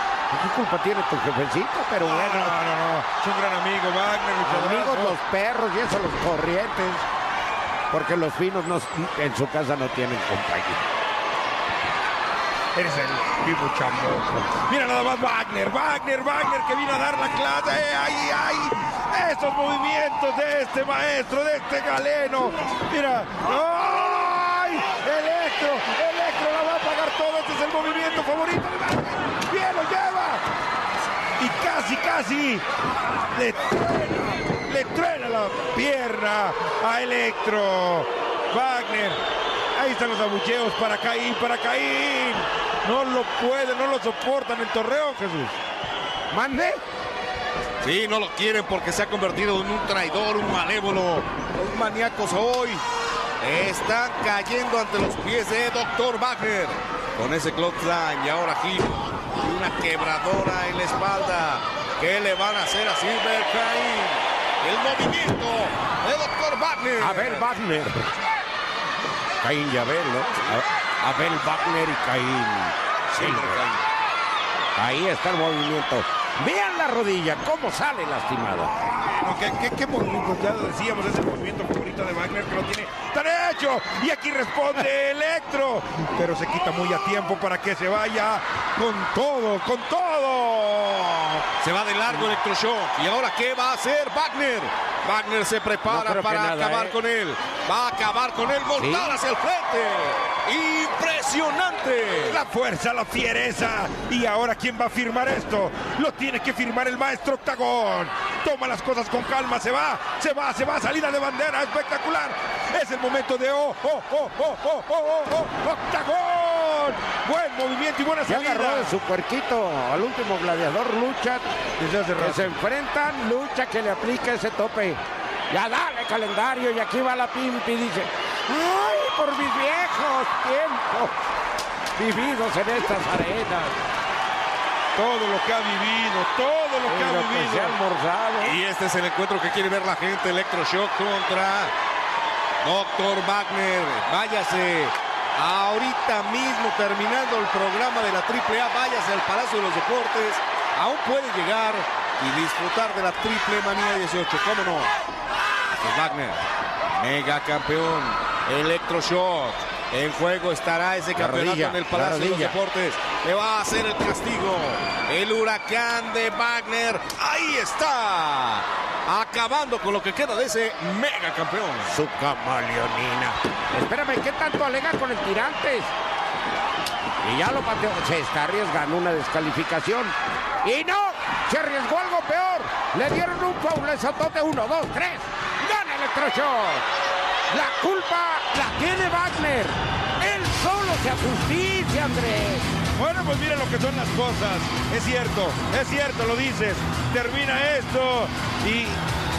¿Qué culpa tiene tu jefecito? Pero No, bueno, no, no, no. Es un gran amigo, Wagner, amigos los perros y eso los corrientes. Porque los finos no- en su casa no tienen compañía. Eres el vivo chamboso. Mira nada más Wagner, Wagner, Wagner que vino a dar la clase. ¡Eh, ¡Ay, ay! Esos movimientos de este maestro, de este galeno. Mira. ¡Ay! Electro, Electro la va a pagar todo. Este es el movimiento favorito de Wagner. ¡Bien, lo lleva! Y casi, casi le truena, le truena la pierna a Electro. Wagner. Ahí están los abucheos para Caín, para Caín. No lo pueden, no lo soportan en Torreón, Jesús. ¿Mande? Sí, no lo quieren porque se ha convertido en un traidor, un malévolo. Los maníacos hoy están cayendo ante los pies de Dr. Wagner. Con ese clothesline y ahora giro y una quebradora en la espalda. ¿Qué le van a hacer a Silver Cain? El movimiento de Dr. Wagner. Abel Wagner. Caín y Abel, ¿no? A- Abel Wagner y Caín. Ahí está el movimiento. Vean la rodilla, cómo sale lastimada. no, qué, qué, qué movimiento, ya lo decíamos, es el movimiento favorito de Wagner que lo tiene tan hecho. Y aquí responde Electro, pero se quita muy a tiempo para que se vaya con todo, con todo. Se va de largo Electroshock. ¿Y ahora qué va a hacer Wagner? Wagner se prepara para acabar con él. Va a acabar con él. Mortal hacia el frente. Impresionante. La fuerza, la fiereza. Y ahora, ¿quién va a firmar esto? Lo tiene que firmar el maestro Octagón. Toma las cosas con calma. Se va, se va, se va. Salida de bandera. Espectacular. Es el momento de oh, oh, oh, oh, oh, oh, oh, oh Octagón. Buen movimiento y buena Ya salida. agarró de su puerquito al último gladiador Lucha. Desde hace Que rato. se enfrentan, Lucha que le aplica ese tope. Ya dale calendario y aquí va la Pimpi dice, ay, por mis viejos tiempos vividos en estas arenas. Todo lo que ha vivido, todo lo que Y ha que vivido. ha almorzado. Y este es el encuentro que quiere ver la gente. Electroshock contra Doctor Wagner. Váyase. Ahorita mismo terminando el programa de la AAA, váyase al Palacio de los Deportes. Aún puede llegar y disfrutar de la Triple Manía 18. ¿Cómo no? Este Wagner, mega campeón, Electroshock. En juego estará ese campeonato rodilla, en el la Palacio de los. Deportes. Le va a hacer el castigo. El huracán de Wagner. Ahí está. Acabando con lo que queda de ese mega campeón. Su camaleonina. Espérame, ¿qué tanto alega con el tirantes? Y ya lo pateó. Se está arriesgando una descalificación. Y no, se arriesgó algo peor. Le dieron un foul, le saltote uno, dos, tres. Gana Electroshock. La culpa la tiene Wagner. Él solo se justicia, Andrés. Bueno, pues miren lo que son las cosas. Es cierto, es cierto, lo dices. Termina esto y.